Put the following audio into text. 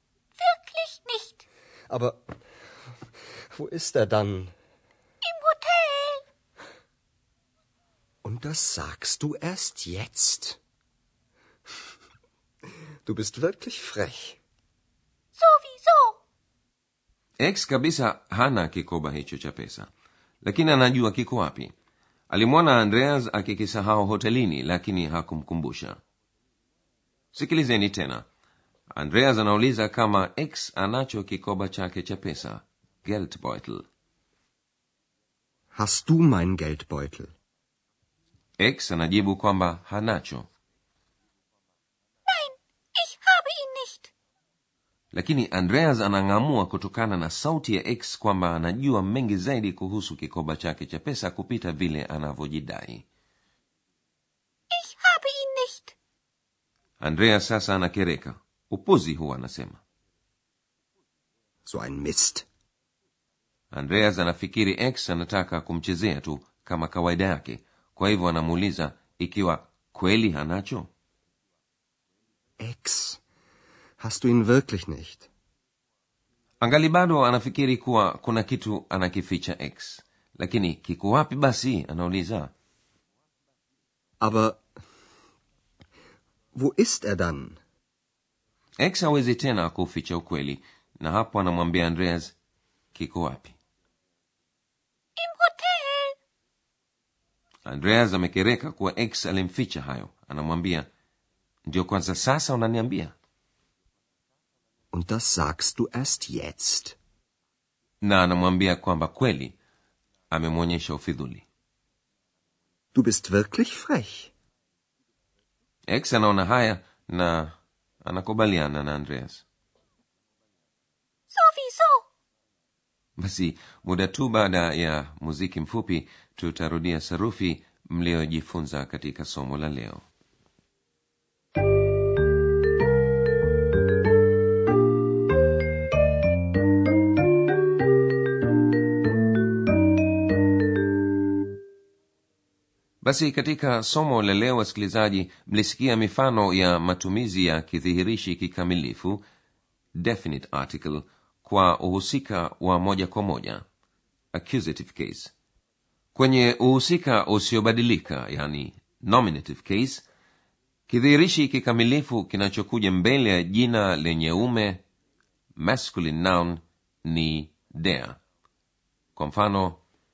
Wirklich nicht. Aber wo ist er dann? Im Hotel. Und das sagst du erst jetzt? Du bist wirklich frech. Sowieso. x kabisa hana kikoba hicho cha pesa lakini anajua kiko wapi alimwona andreas akikisahau hotelini lakini hakumkumbusha sikilizeni tena. Andreas anauliza kama x anacho kikoba chake cha pesa. Geldbeutel. Hast du mein Geldbeutel? x anajibu kwamba hanacho. Nein, ich habe ihn nicht. lakini andreas anang'amua kutokana na sauti ya x kwamba anajua mengi zaidi kuhusu kikoba chake cha pesa kupita vile anavyojidai Ich habe ihn nicht. Andreas sasa anakereka. Upuzi huwa anasema. So ein Mist. andreas anafikiri x anataka kumchezea tu kama kawaida yake. Kwa hivyo anamuuliza ikiwa kweli hanacho? X? Hast du ihn wirklich nicht? angali bado anafikiri kuwa kuna kitu anakificha x. Lakini kiko wapi basi? Anauliza. Aber wo ist er dann? x hawezi tena kuficha ukweli na hapo anamwambia andreas kiko wapi Im Hotel. andreas amekereka kuwa x alimficha hayo anamwambia ndio kwanza sasa unaniambia Und das sagst du erst jetzt? na anamwambia kwamba kweli amemwonyesha ufidhuli Du bist wirklich frech. X anaona haya na anakubaliana na andreas. Sofiso basi muda tu baada ya muziki mfupi tutarudia sarufi mliojifunza katika somo la leo basi katika somo la leo wasikilizaji mlisikia mifano ya matumizi ya kidhihirishi kikamilifu definite article kwa uhusika wa moja kwa moja accusative case. Kwenye uhusika usiobadilika yani nominative case kidhihirishi kikamilifu kinachokuja mbele ya jina lenye ume masculine noun ni dea kwa mfano